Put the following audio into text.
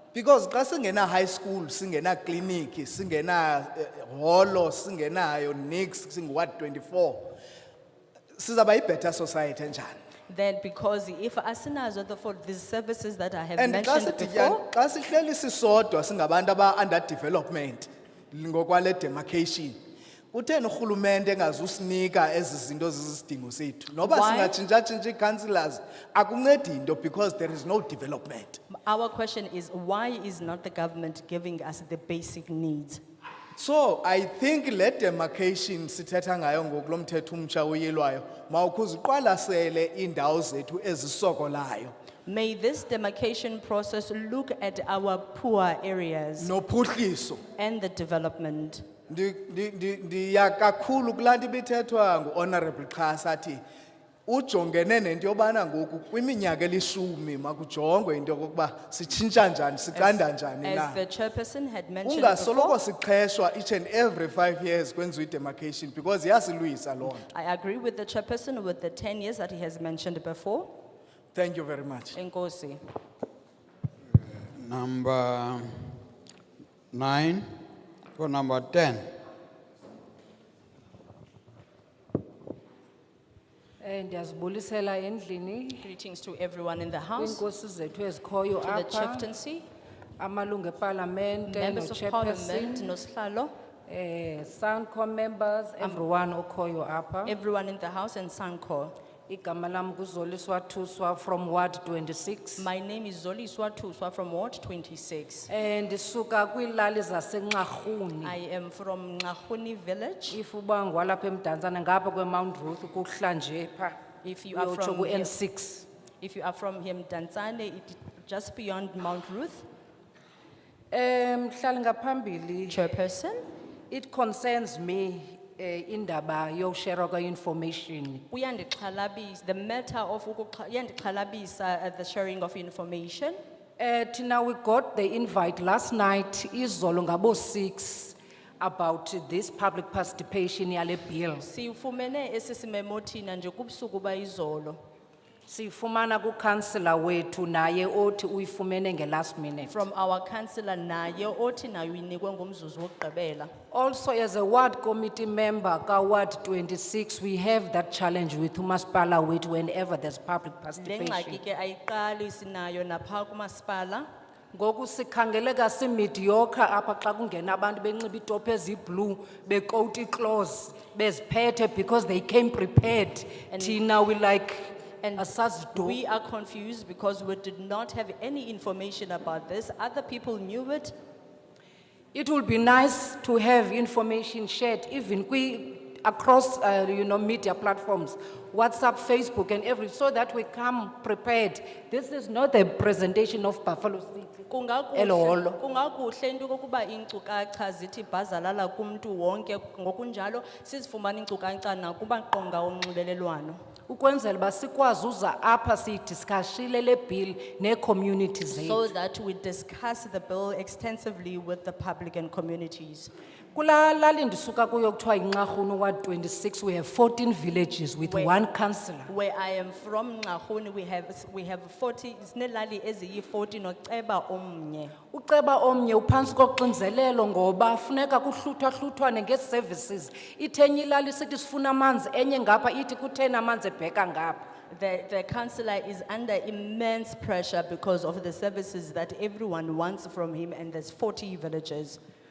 Because xa singena high school, singena clinic, singena eh, holo, singenayo nix, singu what twenty-four. Sizaba a better society njani? Then because if asinazo the, for these services that I have And xa mentioned before. siditya- xa sihleli sisodwa singabantu aba under development ngokwale demarcation. Kutheni urhulumente engazusinika ezi zinto zizisidingo sethu? Noba Why? singatshintsha-tshintsha ii-councillors, akuncedi into because there is no development. Our question is, why is not the government giving us the basic needs? So I think le demarcation sithetha ngayo ngokulo mthetho umtsha uyilwayo, mawukhuze uqwalasele iindawo zethu ezisokolayo May this demarcation process look at our poor areas nophuhliso. and the development. Ndi, ndi, ndi, ndiya kakhulu kulaa nto ibithethwa ngu-honorable Xhasa athi ujongene nento yobana ngoku kwiminyaka elishumi makujongwe into yokokuba sitshintsha njani siqanda njani As na the chairperson had mentioned ungasoloko before, siqeshwa each and every five years kwenziwa i-demarcation because iyasilwisa loo nto I agree with the chairperson with the ten years that he has mentioned before. thank you very much Enkosi. Number nine or number ten? Eh ndiyazibulisela endlini Greetings to everyone in the house, to inkosi zethu ezikhoyo the apha chieftaincy, amalungu epalamente members of parliament, no-chairperson noslalo, eh Sancom members Um, everyone okhoyo apha everyone in the house and Sanko. igama lam kuzoliswa Thuswa from Ward 26 My name is Zoli Swatuswa from Ward twenty-six. eh ndisuka kwiilali zaseNxarhuni I am from Ngahuni village. if uba ngwalapha eMdantsane ngapha kweMount Ruth kuhlanje pha If you are uyotsho from here- ku-N6 If you are from here, Mdantsane, it is just beyond Mount Ruth. eh mhlali ngaphambili Chairperson, It concerns me eh indaba yokushare kweinformation. uyandixhalabisa, the matter of ukukha- uyandixhalabisa, uh, the sharing of information. Eh tina we got the invite last night izolo ngabo 6 about this public participation yale bill. Siyifumene esisimemo thina nje kubusuku bayizolo. Sifumana ku councillor wethu naye othi uyifumene nge last minute. From our councillor naye othi naye uyinikwe ngomzuzu wokugqibela. Also as a ward committee member ka ward 26 we have that challenge with umaspala wethu whenever there's public Le ngxaki participation. ke ayiqali sinayo napha kumasipala. Ngoku sikhangeleka simediocre apha xa kungena abantu benxiba iitopi eziblue, becoat iclothes, beziphethe because they came prepared. Tina we like And asazido. We are confused because we did not have any information about this. Other people knew it. It will be nice to have information shared even kwi, across, uh, you know, media platforms, WhatsApp, Facebook and every, so that we come prepared. This is not a presentation of Buffalo City. Kungakuhle, Elolo. kungakuhle into kokuba inkcukacha zithi bhazalala kumntu wonke ngokunjalo sizifumana inkcukacha nakumaqonga onxibelelwano. Ukwenzela uba sikwazi uza apha siyidiscashile le bill nee-community zethu. So that we discuss the bill extensively with the public and communities. Kula lali ndisuka kuyo kuthiwa inxarhunu Ward 26 we have 14 villages with Where- one councillor. Where I am from, Ngahuni, we have, we have forty, sinelali eziyi forty noceba omnye. Uceba omnye uphantsi koxinzelelo ngoba funeka kuhluthwa-hluthwane ngee-services. Ithenye ilali sithi sifuna amanzi enye ngapha ithi kutheni amanzi ebheka ngapha. The, the councillor is under immense pressure because of the services that everyone wants from him and there's forty villages.